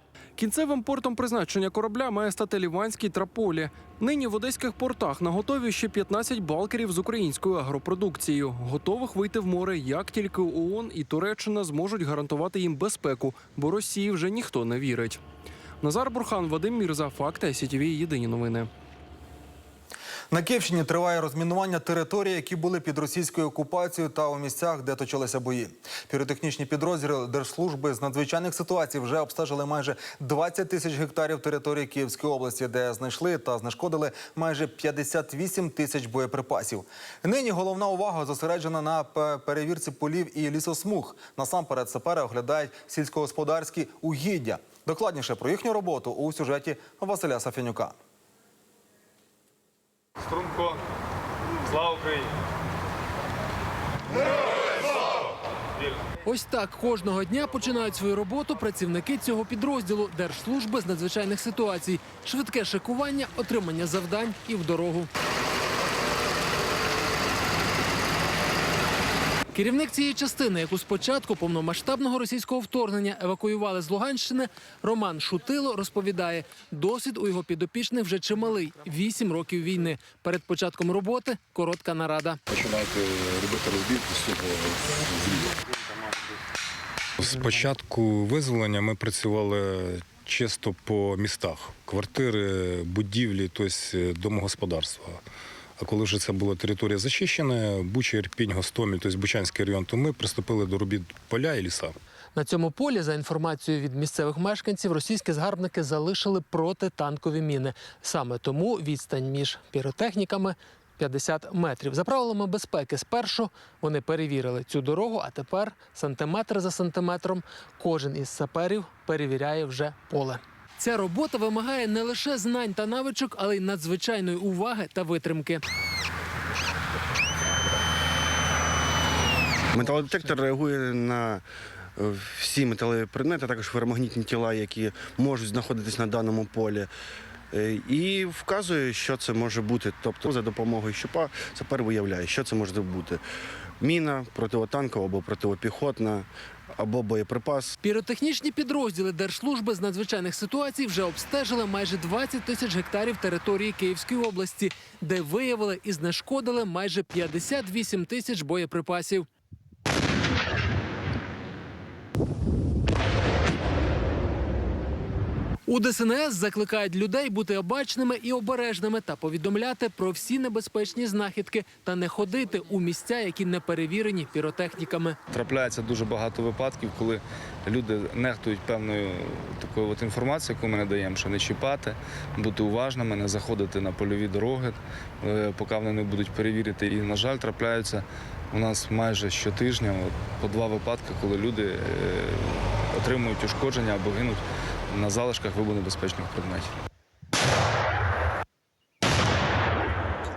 Кінцевим портом призначення корабля має стати Ліванський Траполі. Нині в одеських портах наготові ще 15 балкерів з українською агропродукцією, готових вийти в море, як тільки ООН і Туреччина зможуть гарантувати їм безпеку, бо Росії вже ніхто не вірить. Назар Бурхан, Вадим Мірза, Факти, СІТВ, Єдині новини. На Київщині триває розмінування територій, які були під російською окупацією та у місцях, де точилися бої. Піротехнічні підрозділи Держслужби з надзвичайних ситуацій вже обстежили майже 20 тисяч гектарів території Київської області, де знайшли та знешкодили майже 58 тисяч боєприпасів. Нині головна увага зосереджена на перевірці полів і лісосмуг. Насамперед сапери оглядають сільськогосподарські угіддя. Докладніше про їхню роботу у сюжеті Василя Сафянюка. Струмко. Слава Україні! Ось так кожного дня починають свою роботу працівники цього підрозділу Держслужби з надзвичайних ситуацій. Швидке шикування, отримання завдань і в дорогу. Керівник цієї частини, яку спочатку повномасштабного російського вторгнення евакуювали з Луганщини, Роман Шутило розповідає, досвід у його підопічних вже чималий вісім років війни. Перед початком роботи коротка нарада. починаєте робити розбірку з цього зліва. З початку визволення ми працювали чисто по містах: квартири, будівлі, тобто домогосподарства. А коли вже це була територія зачищена, Буча, Ірпінь, Гостомель, тобто Бучанський район, то ми приступили до робіт поля і ліса. На цьому полі, за інформацією від місцевих мешканців, російські згарбники залишили протитанкові міни. Саме тому відстань між піротехніками 50 метрів. За правилами безпеки, спершу вони перевірили цю дорогу, а тепер сантиметр за сантиметром кожен із саперів перевіряє вже поле. Ця робота вимагає не лише знань та навичок, але й надзвичайної уваги та витримки. Металодетектор реагує на е, всі металеві предмети, також феромагнітні тіла, які можуть знаходитись на даному полі. Е, І вказує, що це може бути. Тобто, за допомогою щупа сапер виявляє, що це може бути. Міна, противотанкова або противопіхотна, або боєприпас. Піротехнічні підрозділи Держслужби з надзвичайних ситуацій вже обстежили майже 20 тисяч гектарів території Київської області, де виявили і знешкодили майже 58 тисяч боєприпасів. У ДСНС закликають людей бути обачними і обережними та повідомляти про всі небезпечні знахідки та не ходити у місця, які не перевірені піротехніками. Трапляється дуже багато випадків, коли люди нехтують певною такою от інформацією, яку ми надаємо, що не чіпати, бути уважними, не заходити на польові дороги, е, поки вони не будуть перевірити. І, на жаль, трапляються у нас майже щотижня от, по два випадки, коли люди е, отримують ушкодження або гинуть на залишках вибонебезпечних предметів.